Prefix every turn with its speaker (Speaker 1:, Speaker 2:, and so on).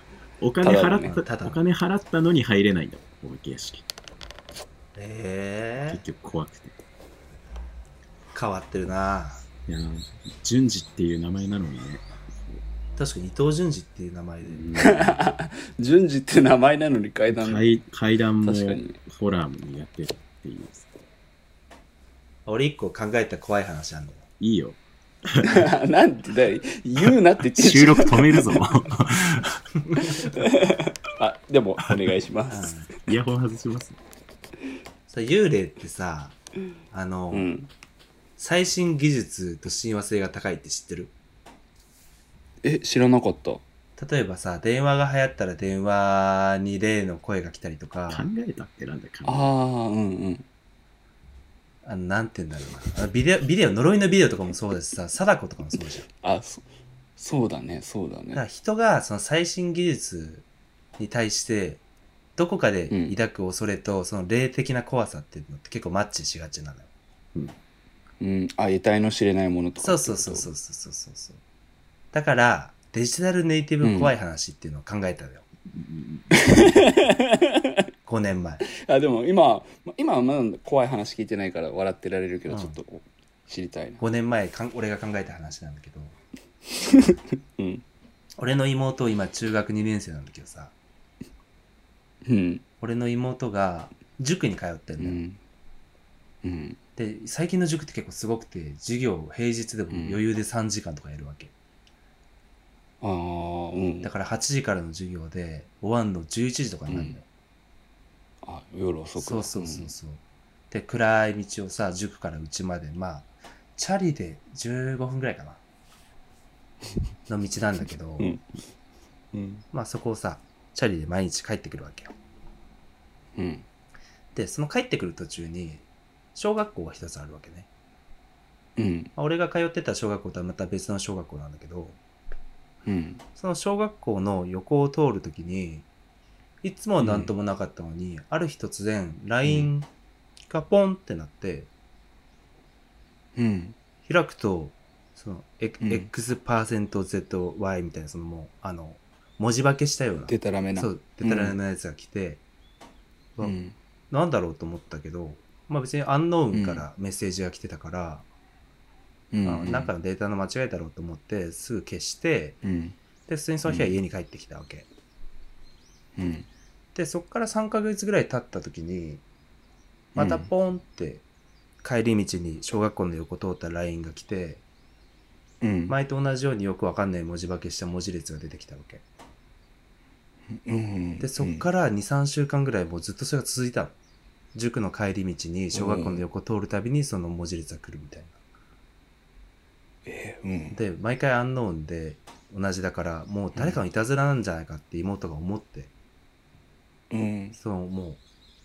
Speaker 1: お金払った
Speaker 2: だのね
Speaker 1: お金払ったのに入れないんだもんお化け屋敷
Speaker 2: え
Speaker 1: 結局怖くて
Speaker 2: ー、変わってるな。
Speaker 1: いやー順次っていう名前なのにね
Speaker 2: 確かに伊藤淳二っていう名前で。
Speaker 3: え順次って名前なのに階段
Speaker 1: 階階段も
Speaker 3: 確かに
Speaker 1: ホラーも苦手っていう
Speaker 2: 俺一個考えた怖い話あんのよ。
Speaker 1: いいよ
Speaker 3: なんてだよ言うなって言ってる
Speaker 1: 収録止めるぞ
Speaker 3: あでもお願いします
Speaker 1: イヤホン外します
Speaker 2: さ幽霊ってさ、あの、
Speaker 3: うん
Speaker 2: 最新技術と親和性が高いって知ってる
Speaker 3: え知らなかった
Speaker 2: 例えばさ、電話が流行ったら電話に霊の声が来たりと
Speaker 1: 考
Speaker 2: か、
Speaker 1: えたってなんだ考
Speaker 3: ああうんうん
Speaker 2: あのなんて言うんだろうなあのビデオビデオ呪いのビデオとかもそうだしさ貞子とかもそうじゃん
Speaker 3: あそそうだねそうだ
Speaker 2: だから
Speaker 3: ね
Speaker 2: 人がその最新技術に対してどこかで抱く恐れとその霊的な怖さっていうのって結構マッチしがちなのよ、
Speaker 3: うんあ得体の知れないものとか
Speaker 2: そうそうそうそううそうそうそうそうだからデジタルネイティブ怖い話っていうのを考えたのよ、5年前
Speaker 3: あでも今今はまだ怖い話聞いてないから笑ってられるけど、
Speaker 2: うん
Speaker 3: ちょっと知りたいな
Speaker 2: 5年前かん俺が考えた話なんだけど
Speaker 3: うん
Speaker 2: 俺の妹今中学2年生なんだけどさ
Speaker 3: うん
Speaker 2: 俺の妹が塾に通ってん
Speaker 3: う
Speaker 2: のよ、
Speaker 3: んうん
Speaker 2: で最近の塾って結構すごくて授業平日でも余裕で3時間とかやるわけ、
Speaker 3: ああうん
Speaker 2: だから8時からの授業で終わんの11時とかになるのよ、
Speaker 3: あ夜遅く
Speaker 2: そうそうそうそうで暗い道をさ塾から家までまあチャリで15分ぐらい かなの道なんだけど、
Speaker 3: うんうん
Speaker 2: まあそこをさチャリで毎日帰ってくるわけよ
Speaker 3: うん
Speaker 2: でその帰ってくる途中に小学校が一つあるわけね、
Speaker 3: うん
Speaker 2: まあ俺が通ってた小学校とはまた別の小学校なんだけど
Speaker 3: うん
Speaker 2: その小学校の横を通るときに、いつもは何ともなかったのに、ある日突然、LINE がポンってなって、
Speaker 3: うん
Speaker 2: 開くと、その、エ
Speaker 3: うん
Speaker 2: X パーセント ZY みたいな、そのもう、あの、文字化けしたような、
Speaker 3: でたらめな
Speaker 2: そう、デタラメなやつが来て、う
Speaker 3: う
Speaker 2: わ
Speaker 3: ん
Speaker 2: なんだろうと思ったけど、まあ別にアンノーンからメッセージが来てたから、
Speaker 3: うん
Speaker 2: あなんかのデータの間違いだろうと思って、すぐ消して、
Speaker 3: うん
Speaker 2: で、普通にその日は家に帰ってきたわけ。
Speaker 3: うん
Speaker 2: でそっから3ヶ月ぐらい経った時にまたポンって帰り道に小学校の横通った LINE が来て、
Speaker 3: うん
Speaker 2: 前と同じようによくわかんない文字化けした文字列が出てきたわけ
Speaker 3: うん
Speaker 2: でそっから23週間ぐらいもうずっとそれが続いたの塾の帰り道に小学校の横通るたびにその文字列が来るみたい
Speaker 3: えうん
Speaker 2: なで毎回アンノーンで同じだからもう誰かのいたずらなんじゃないかって妹が思って
Speaker 3: うん
Speaker 2: そのもう